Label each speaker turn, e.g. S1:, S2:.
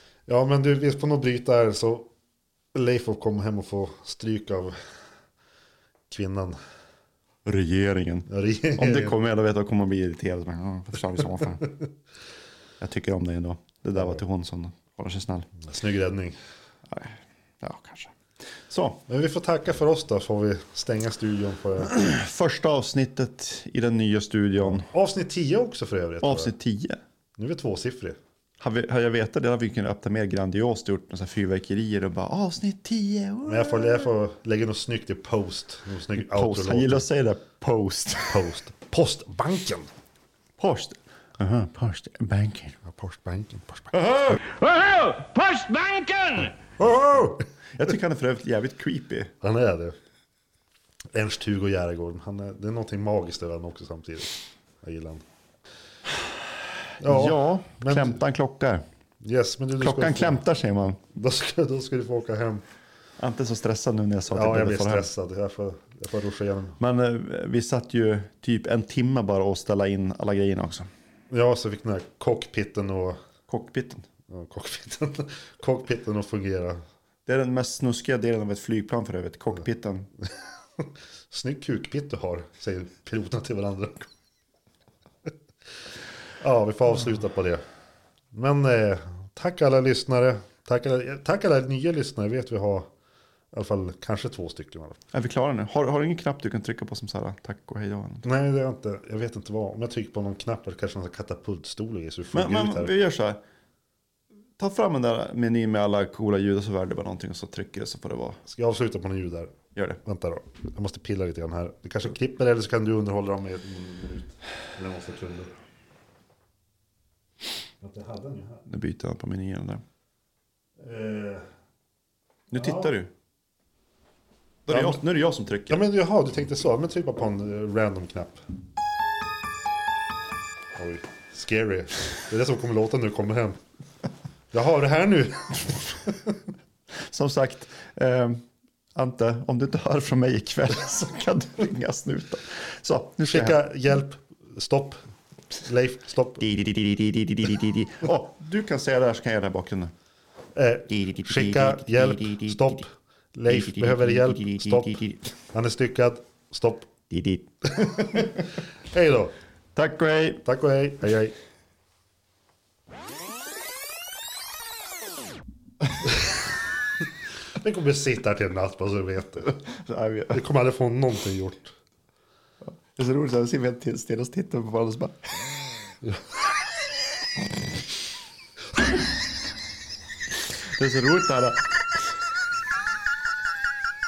S1: Ja, men du, vi får nog bryta här så Leif får komma hem och få stryk av kvinnan.
S2: Regeringen.
S1: Regeringen.
S2: Om det kommer, då vet jag att jag kommer bli irriterad. Men, ja, vad fan är det som var för? jag tycker om dig ändå. Det där var till hon som håller sig snäll.
S1: Snygg räddning.
S2: Ja, kanske. Så,
S1: Men vi får tacka för oss då, får vi stänga studion på
S2: första avsnittet i den nya studion.
S1: Avsnitt 10 också för övrigt. tror jag.
S2: Avsnitt 10.
S1: Nu är vi tvåsiffrig.
S2: Har, vi, har jag vetat det hade vi kunnat öppna mer grandiost och gjort några så här fyrverkerier och bara avsnitt 10.
S1: Men jag får, jag får lägga något snyggt i post. Något snyggt
S2: Post.
S1: outro-låt.
S2: Han gillar att säga det. Post.
S1: post. Postbanken.
S2: Post. Aha, post. Banking.
S1: Ja, postbanken. postbanken.
S3: Oho! Postbanken!
S1: Oh!
S2: Jag tycker han är för övrigt jävligt creepy.
S1: Han är det. Ernst-Hugo Järegård. Han är, det är någonting magiskt över honom också samtidigt. Jag gillar han.
S2: Ja,
S1: men-
S2: klämtan klockar.
S1: Yes, men du, du ska
S2: Klockan
S1: få-
S2: klämtar säger man.
S1: Då ska, då ska du få åka hem.
S2: Inte så stressad nu när jag sa att
S1: Ja, jag
S2: behöver
S1: blir
S2: fara hem.
S1: stressad. Jag får, jag får ruscha igenom.
S2: Men eh, vi satt ju typ en timme bara och ställa in alla grejerna också.
S1: Ja, så fick den här cockpiten och...
S2: Cockpiten.
S1: ja, Cockpiten, cockpiten att fungera.
S2: Det är den mest snuskiga delen av ett flygplan för övrigt. Cockpiten.
S1: Snygg kukpitt du har, säger piloterna till varandra. Ja, vi får avsluta på det. Men eh, tack alla lyssnare. Tack alla, tack alla nya lyssnare. Jag vet vi har i alla fall kanske två stycken. i alla fall.
S2: Är vi klara nu? Har, har du ingen knapp du kan trycka på som så här tack och hej då? eller något?
S1: Nej, det är jag inte. Jag vet inte vad. Om jag trycker på någon knapp där kanske någon katapultstol och grejer så vi flyger
S2: Men,
S1: ut
S2: men
S1: här.
S2: vi gör så här. Ta fram den där menyn med alla coola ljud och så värde bara någonting och så trycker det så får det vara.
S1: Ska jag avsluta på någon ljud där?
S2: Gör det.
S1: Vänta då. Jag måste pilla lite grann här. Du kanske klipper eller så kan du underhålla dem i en minut. Eller någon sekund. Vänta, jag hade den ju här.
S2: Nu byter jag på menyn där.
S1: Eh,
S2: Nu tittar du. Då är det
S1: Ja,
S2: jag, nu är det jag som trycker.
S1: Ja men jaha, du tänkte så. Men tryck bara på en eh, random knapp. Oj, scary. Det är det som kommer låta när du kommer hem. Jag har det här nu.
S2: Som sagt, eh, Ante, om du inte hör från mig ikväll så kan du ringa snuten. Så, nu ska jag hem.
S1: Skicka hjälp, stopp. Leif, stopp.
S2: Di, di, di, di, di, di, di, di, di, di. Åh, du kan säga det här så kan jag göra det här i bakgrunden.
S1: Eh, skicka hjälp, stopp. Leif behöver hjälp, stopp. Han är styckad, stopp.
S2: Di, di.
S1: Hej då.
S2: Tack och hej!
S1: Tack och hej. Hej hej. Den kommer sitta här till en natt, bara så du vet det.
S2: Nej, men-
S1: Vi kommer aldrig få någonting gjort.
S2: Det är så roligt, så här, så sitter vi helt till- stilla och tittar på varandra och så bara... Det är så roligt det här.